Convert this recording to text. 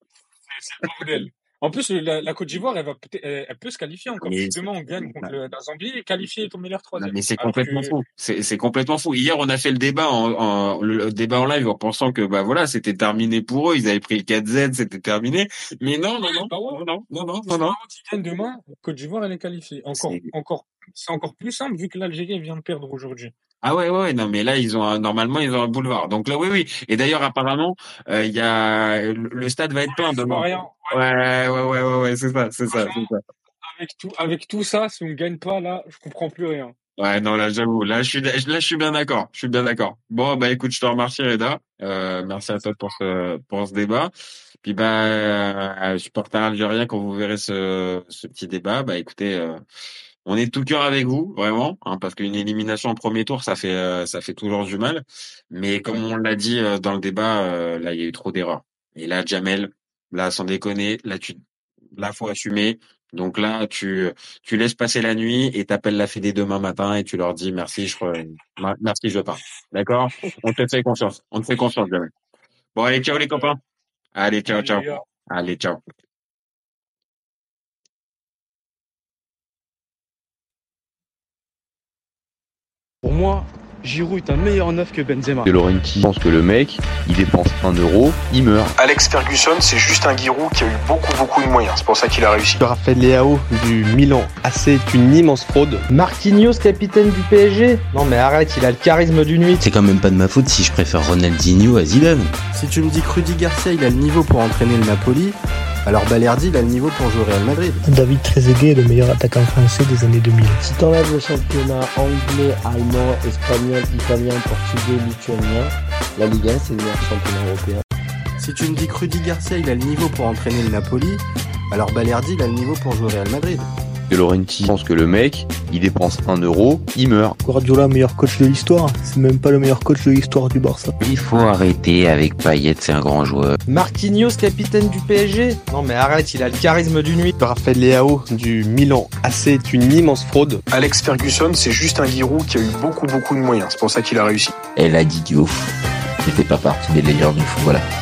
bordel. En plus, la, la Côte d'Ivoire, elle va peut-être, elle, elle peut se qualifier encore. Demain on gagne contre le- la Zambie, et qualifier ton meilleur troisième. mais c'est Alors complètement que- fou. C'est complètement fou. Hier, on a fait le débat en, en- le débat en live en pensant que bah voilà, c'était terminé pour eux. Ils avaient pris le 4Z, c'était terminé. Mais non, non, non, Bah non, non, non, non, Si non, non. Ils demain, Côte d'Ivoire, elle est qualifiée. Encore, encore, c'est encore plus simple vu que l'Algérie vient de perdre aujourd'hui. Ah ouais, ouais, ouais, non, mais là, ils ont un- normalement, ils ont un boulevard. Donc là, oui, oui. Et d'ailleurs, apparemment, euh, il y a le stade va être plein demain. Ouais, ouais, ouais, ouais, ouais, c'est ça, c'est ça, c'est ça. Avec tout, avec tout ça, si on gagne pas, là, je comprends plus rien. Ouais, non, là, j'avoue, là, je suis, là, je suis bien d'accord. Je suis bien d'accord. Bon, bah, écoute, je te remercie, Reda. Euh, merci à toi pour ce, pour ce débat. Puis, bah, euh, supporter algérien, quand vous verrez ce, ce petit débat, bah, écoutez, euh, on est tout cœur avec vous, vraiment, hein, parce qu'une élimination en premier tour, ça fait, euh, ça fait toujours du mal. Mais comme on l'a dit euh, dans le débat, euh, là, il y a eu trop d'erreurs. Et là, Jamel, là, sans déconner, là, tu, là, faut assumer. Donc là, tu, tu laisses passer la nuit et t'appelles la Fédé demain matin et tu leur dis merci, je, merci, je pars. D'accord? On te fait confiance. On te fait confiance, Jamel. Bon, allez, ciao les copains. Allez, ciao, ciao. Allez, ciao. Moi, Giroud est un meilleur neuf que Benzema. De Laurenti pense que le mec, il dépense un euro, il meurt. Alex Ferguson, c'est juste un Giroud qui a eu beaucoup beaucoup de moyens. C'est pour ça qu'il a réussi. Raphaël Leao du Milan AC est une immense fraude. Marquinhos, capitaine du PSG Non mais arrête, il a le charisme d'une nuit. C'est quand même pas de ma faute si je préfère Ronaldinho à Zidane. Si tu me dis que Rudy Garcia il a le niveau pour entraîner le Napoli, alors Balerdi il a le niveau pour jouer au Real Madrid. David Trezeguet est le meilleur attaquant français des années 2000. Si t'enlèves le championnat anglais, allemand, espagnol, italien, portugais, lituanien, la Ligue 1 c'est le meilleur championnat européen. Si tu me dis que Rudy Garcia il a le niveau pour entraîner le Napoli, alors Balerdi il a le niveau pour jouer au Real Madrid. De Laurenti pense que le mec, il dépense un euro, il meurt. Guardiola, meilleur coach de l'histoire. C'est même pas le meilleur coach de l'histoire du Barça. Il faut arrêter avec Payet, c'est un grand joueur. Marquinhos, capitaine du PSG Non mais arrête, il a le charisme d'une nuit. Raphaël Leao du Milan AC est une immense fraude. Alex Ferguson, c'est juste un Giroud qui a eu beaucoup beaucoup de moyens. C'est pour ça qu'il a réussi. Elle a dit Diouf. C'était pas partie des meilleurs du foot, voilà.